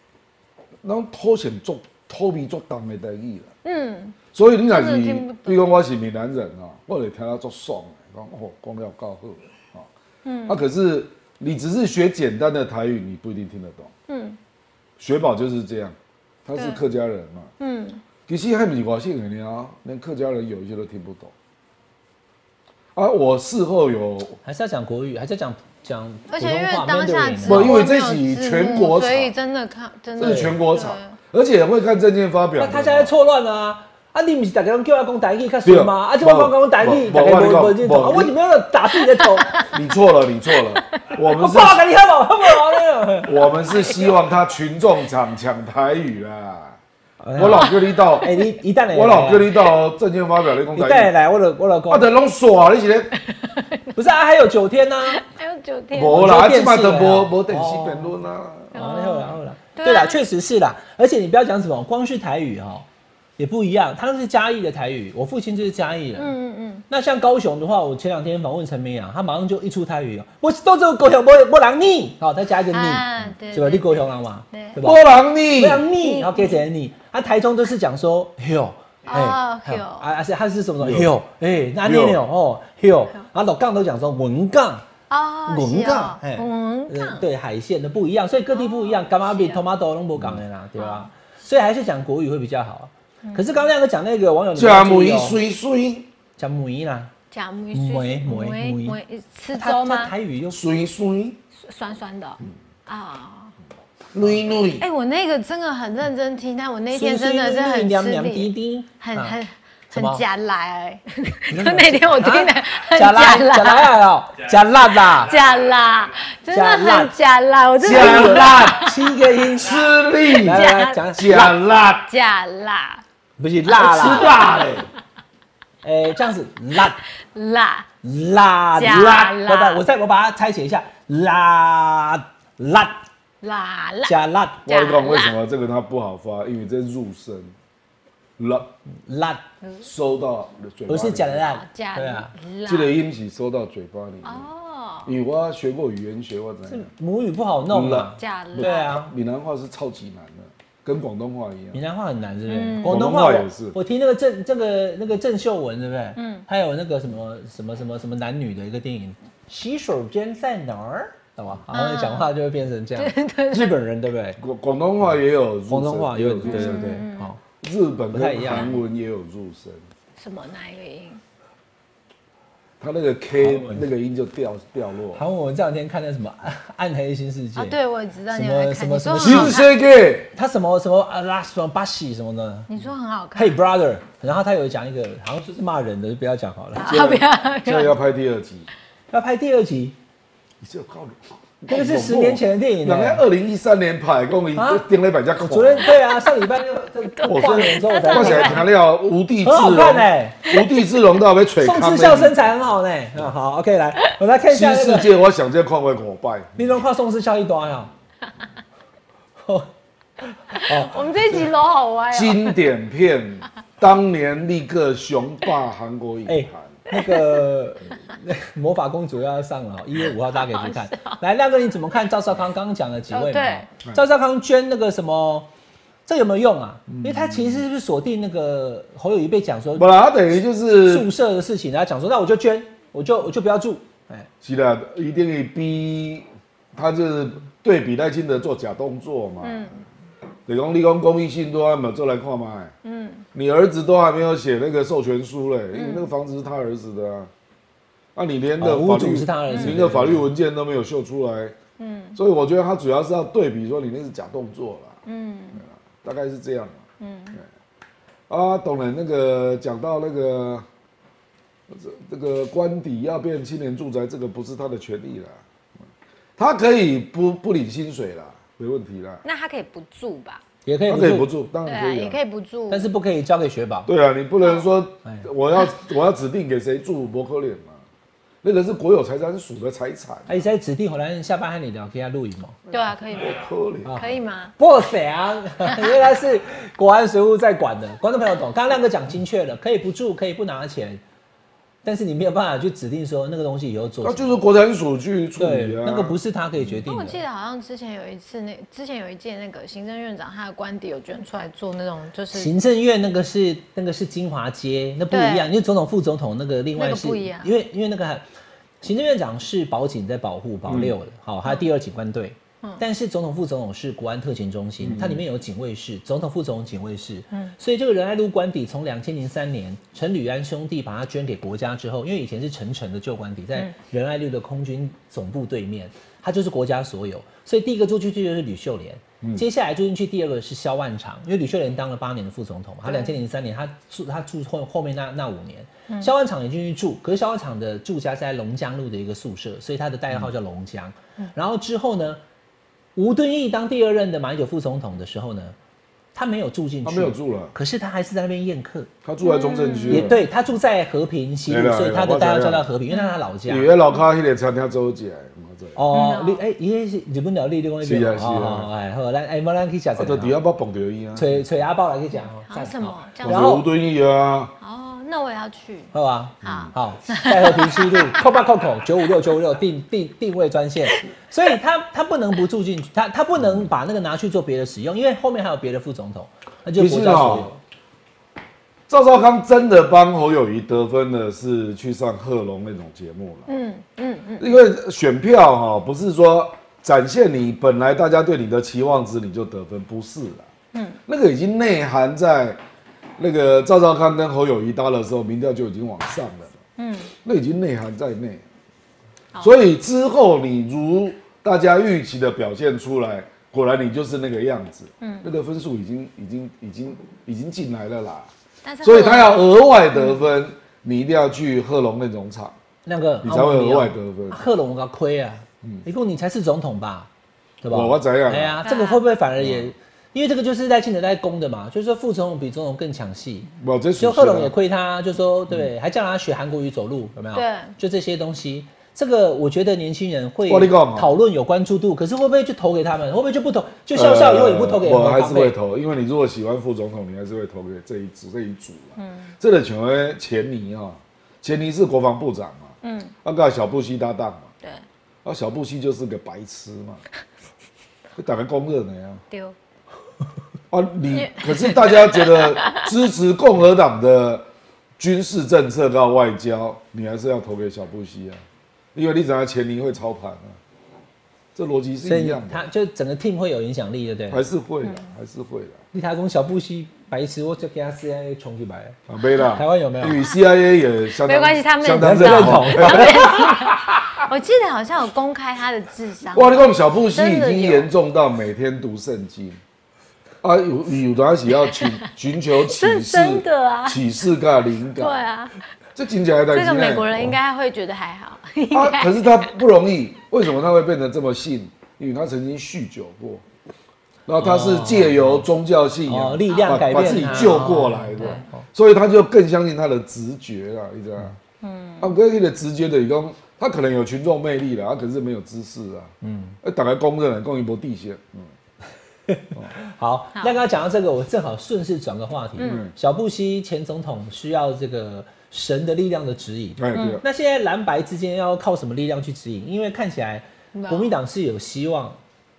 咱土性足土味足重的台语啦。嗯，所以你若是，真的听不懂比如讲我是闽南人哦，我就听到足爽的，讲哦，讲了够好哦。嗯，啊，可是你只是学简单的台语，你不一定听得懂。嗯，雪宝就是这样，他是客家人嘛，嗯，其实还米外姓人啊，连客家人有一些都听不懂。啊，我事后有，嗯还是要讲国语，还是要讲讲普而且因通为话当下 Mandarin 直啊播不因为这没有集字全幕国所场以真的看真这的是全国场对，啊而且会看证件发表那的嘛。他现在错乱了啊！啊，你不是大家拢叫我讲台语较顺吗？啊，对就我讲讲台语，不大家不无我无跟你认讲同。啊，不为什么要打自己的头？ 你错了，你错了，我我们是爸跟你喝饱，喝饱了。 我们是希望他群众场抢台语啦。我老哥你到，哎，你一旦来，我老哥你到证件发表的公一旦来台语，来，我老我老我公得拢耍你是咧，不是啊，还有九天呢。还有哎九天，无有啦，哎电视即摆都了无呀无电视哦评论啊啦。哦，那后来后来，对啊对啦，确实是啦。而且你不要讲什么，光是台语哦，也不一样。他那是嘉义的台语，我父亲就是嘉义人。嗯嗯嗯，那像高雄的话，我前两天访问陈明阳，他马上就一出台语哦，我都只有高雄波波人你，好、再加一个你，啊对是吧？对你高雄人嘛，对对吧？波浪你波，人你，然后给谁你？啊，台中都是讲说哟，哦嘿哟啊，而且他是什么哟哟？哎，那你呢？哦哟，啊，老杠都讲说文杠。哦，文杠杠，，嘿文呃杠，对海鲜的不一样，所以各地不一样，干嘛比是啊 tomato 拢不港的啦，对吧？所以还是讲国语会比较好。嗯可是刚刚亮哥讲那个网友，你们要加注啊母意一哦水水讲母语啦，甲梅梅梅梅梅，吃他粥他嗯吗？台语又水水酸酸的哦啊。蕊蕊，哎，我那个真的很认真听，但我那天真的是很娘吃娘滴力，滴，很啊很什么很夹来。 你那天我听的很加夹辣加来，辣哦，加辣啊啦，夹啦，真的很夹啦，我真加的辣七个 音，吃力，来来来讲加辣，哦夹啦不是辣吃啦，辣 嘞，哎，这样子辣啦辣加啊辣，辣拜拜，我再我把它拆解一下，辣辣啦啦加辣我跟你讲为什么这个它不好发，因为这入声，辣辣。收到嘴巴，不是假的，啦，夹对啦啊，，这个音是收到嘴巴里面。哦因为我学过语言学，我怎样？母语不好弄啊，夹啦，对啊，闽南话是超级难的，跟广东话一闽样。南话很难，是不是？嗯广东话广我东话也是我听那个郑这个那个郑秀文，对不对？嗯嗯，还有那个什么什么什么什么男女的一个电影，洗手间在哪儿？懂吗？啊然后讲话就会变成这 样，日本人对不对？广广东话也有入声，广东话有对入对声。嗯对，好，日本不太跟一样韩文也有入声，什么哪一个音？它那个 K 韩文那个音就掉掉落。韩文我这两天看那什么《暗黑新世界啊，》，对，我知道什你么有在看，什么你说什很么好新看，世界，他什么什么啊拉什么巴西什么的你说很好看，Hey，brother，然后他有讲一个好像就是骂人的，就不要讲好了。啊不要不现在要，要拍第二集，要拍第二集，你这有高哎冷。那个是十年前的电影呢人家二零一三年拍，讲伊啊顶了百家。我昨天对啊，上礼拜六 我跨年之后我才我起来谈了无地自很好容看，哎、无地自容到被吹宋康智孝身材很好呢、嗯，好，OK，来，我来看一下新那世个，界，我想这看为五拜。你都跨宋智孝一端呀、哦，我们这一集楼好啊歪哦，经典 片，当年力克雄霸韩国影哎坛。那个那魔法公主要上了哦，一月五号大家可以去看。来，亮哥你怎么看赵少康刚刚讲了几位哦嘛？对哦赵少康捐那个什么，这有没有用啊？因为他其实是不是锁定那个侯友谊被讲说本来他等于就宿是，舍的事情，然后讲说那我就捐，我就我就不要住，哎、是的，一定会逼，他是对比赖清德做假动作嘛。嗯。李工、立功公益性都还没有做来看嘛。嗯。你儿子都还没有写那个授权书嘞，因为那个房子是他儿子的啊。啊，你连哦的屋法主律是他儿子连个法律文件都没有秀出来。嗯。所以我觉得他主要是要对比说你那是假动作啦。嗯大概是这样嘛。嗯，啊，懂了。那个讲到那个这这个官邸要变青年住宅，这个不是他的权利啦，他可以不不领薪水啦，没问题啦，那他可以不住吧？也哎可以他不可以住不住，当对然啊，可以、也啊。可以不住，但是不可以交给雪宝。对啊，你不能说哎我要我要指定给谁住，不可脸嘛，那个是国有财产署的财产，而且在指定荷兰人下班和你聊，给他录影嘛。对啊，可以吗？可怜。可以吗？不行， 因为他是国安随务在管的。观众朋友懂，刚刚亮哥讲精确了，可以不住，可以不拿钱，但是你没有办法去指定说那个东西以后做那什么。就是国产署去处对理啊，，那个不是他可以决定那我记的。得好像之前有一次那，之前有一届那个行政院长他的官邸有捐出来做那种就是行政院那个是那个是金华街，那不一样，对因为总统副总统那个另外那个是，不一样嗯因为因为那个还行政院长是保警在保护保六的，好、他第二警官队，但是总统副总统是国安特勤中心，它里面有警卫室，总统副总统警卫室。嗯所以这个仁爱路官邸从两千零三年陈履安兄弟把它捐给国家之后，因为以前是陈诚的旧官邸，嗯在仁爱路的空军总部对面，它就是国家所有。所以第一个住进去就是吕秀莲，嗯接下来住进去第二个是萧万长，因为吕秀莲当了八年的副总统嘛，他两千零三年他住他住后后面那那五年，萧万长也进去住，可是萧万长的住家是在龙江路的一个宿舍，所以他的代嗯号叫龙江。然后之后呢？吴敦义当第二任的马英九副总统的时候呢，他没有住进去，他没有住了，可是他还是在那边宴客。他住在中正区了，啊也对他住在和平西对路，啦所以他的对啦代号我知叫道嗯到和平，因为那是他老家。你的老卡迄个餐厅走起来，我知道哦嗯，你哎，伊迄是日本料理，你讲那边是啊哦是啊哦哎，好，咱哎，莫咱去食啊，就底一下下，捌碰到伊啊，找找阿豹来去讲哦啊赞什么好这样我然子是吴后敦义啊，哦，那我也要去。好吧，好，好，在和平西 路扣八扣扣九五六九五六定定定位专线，所以他他不能不住进去，他他不能把那个拿去做别的使用，因为后面还有别的副总统，那就不国是家所哦有。赵少康真的帮侯友谊得分的是去上贺龙那种节目了，嗯嗯嗯，因为选票哈、不是说展现你本来大家对你的期望值你就得分，不是啦，嗯，那个已经内涵在那个赵少康跟侯友谊搭的时候，民调就已经往上了，嗯，那已经内涵在内，所以之后你如大家预期的表现出来，果然你就是那个样子，嗯，那个分数已经已经已经已经进来了啦。但是所以他要额外得分，你一定要去贺龙那种场，那个你才会额外得分嗯啊贺龙个亏啊，一共你才是总统吧，对吧？我我怎样啊哎呀，这个会不会反而也，嗯因为这个就是赖清德在攻的嘛，就是说副总统比总统更抢戏，我这就属贺实龙也啊。亏他，就说对，还叫他学韩国语走路，有没有？对就这些东西。这个我觉得年轻人会我跟你讲哦讨论有关注度，可是会不会就投给他们？会不会就不投？就笑笑以后也不投给呃我我们还是会投。投，因为你如果喜欢副总统，你还是会投给这一组这一组啊。这个请问钱尼啊，钱尼是国防部长嘛，嗯，啊跟小布希搭档嘛，对啊小布希就是个白痴嘛， 就打个公认的呀。丢，啊，你可是大家觉得支持共和党的军事政策到外交，你还是要投给小布希啊，因为你只要钱尼会操盘啊，这逻辑所是一以样的，他就整个 team 会有影响力，对不对？还是会的，还是会的。立台公小布希白痴，我就给他 CIA 冲起来。啊，没啦，台湾有没有因为 CIA 也相当没关系他们相当知道认同。我记得好像有公开他的智商。哇，你看小布希已真的有经严重到每天读圣经。啊，有有的是要寻寻求启这示，真的啊启示跟灵对感，啊，这听起来这个美国人。人应该会觉得还好，应啊，该可是他不容易，为什么他会变得这么信？因为他曾经酗酒过，然后他是借由宗教信仰、哦力量把改把变自己他哦救过来的，所以他就更相信他的直觉了，你知道吗？嗯，啊，跟你的直觉的，你讲他可能有群众魅力了，他可是没有知识啊，嗯，大概公认了，共一波地线，嗯，好，那刚刚讲到这个，我正好顺势转个话题。小布希前总统需要这个神的力量的指引，哎嗯对啊，那现在蓝白之间要靠什么力量去指引？因为看起来没有国民党是有希望